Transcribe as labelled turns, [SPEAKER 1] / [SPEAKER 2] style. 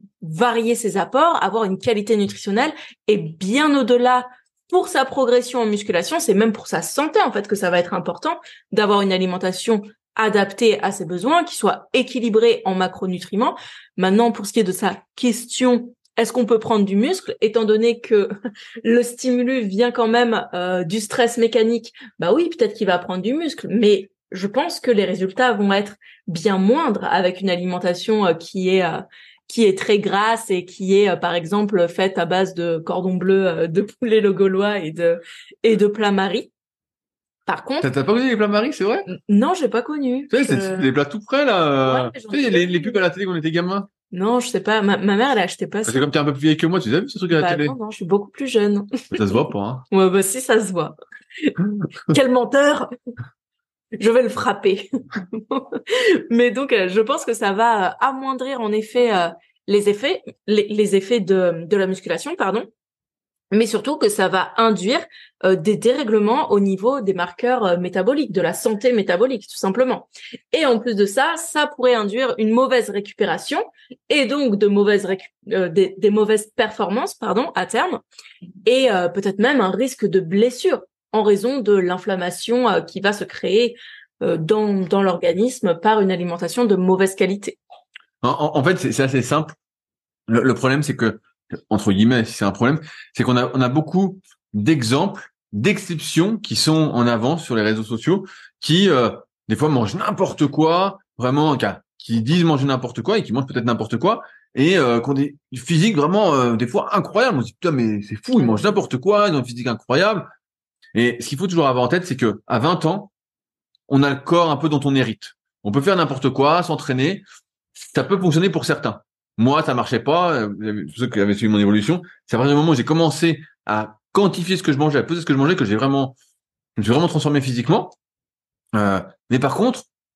[SPEAKER 1] varier ses apports, avoir une qualité nutritionnelle et bien au-delà pour sa progression en musculation, c'est même pour sa santé en fait que ça va être important d'avoir une alimentation adaptée à ses besoins, qui soit équilibrée en macronutriments. Maintenant, pour ce qui est de sa question est-ce qu'on peut prendre du muscle? Étant donné que le stimulus vient quand même euh, du stress mécanique Bah oui, peut-être qu'il va prendre du muscle, mais je pense que les résultats vont être bien moindres avec une alimentation euh, qui est euh, qui est très grasse et qui est par exemple faite à base de cordon bleu, de poulet le gaulois et de et de plats maris. Par contre,
[SPEAKER 2] t'as pas connu les plats maris, c'est vrai?
[SPEAKER 1] Non, j'ai pas connu.
[SPEAKER 2] Tu sais, c'est des plats tout frais là. tu sais, les, les pubs à la télé quand on était gamin.
[SPEAKER 1] Non, je sais pas. Ma, ma mère, elle achetait pas.
[SPEAKER 2] Parce que comme t'es un peu plus vieille que moi, tu as vu ce truc à la bah, télé?
[SPEAKER 1] Non, non, je suis beaucoup plus jeune.
[SPEAKER 2] Ça se voit pas. Hein.
[SPEAKER 1] Ouais, bah si, ça se voit. Quel menteur Je vais le frapper. Mais donc, euh, je pense que ça va euh, amoindrir en effet euh, les effets, les, effets de, la musculation, pardon. mais surtout que ça va induire des dérèglements au niveau des marqueurs métaboliques, de la santé métabolique tout simplement. Et en plus de ça, ça pourrait induire une mauvaise récupération et donc de mauvaises des, des, mauvaises performances pardon à terme et peut-être même un risque de blessure en raison de l'inflammation qui va se créer dans, dans l'organisme par une alimentation de mauvaise qualité.
[SPEAKER 2] En, fait, c'est assez simple. Le, problème, c'est que entre guillemets, c'est un problème, c'est qu'on a, on a beaucoup d'exemples, d'exceptions qui sont en avant sur les réseaux sociaux, qui euh, des fois mangent n'importe quoi, vraiment, qui disent manger n'importe quoi et qui mangent peut-être n'importe quoi, et euh, qui ont des physiques vraiment euh, des fois incroyables. On se dit putain mais c'est fou, ils mangent n'importe quoi, ils ont une physique incroyable. Et ce qu'il faut toujours avoir en tête, c'est que à 20 ans, on a le corps un peu dont on hérite. On peut faire n'importe quoi, s'entraîner, ça peut fonctionner pour certains. Moi, ça marchait pas. Euh, ceux qui avaient suivi mon évolution, c'est à partir du moment où j'ai commencé à quantifier ce que je mangeais, à peser ce que je mangeais, que j'ai vraiment, je suis vraiment transformé physiquement. Euh, mais par contre,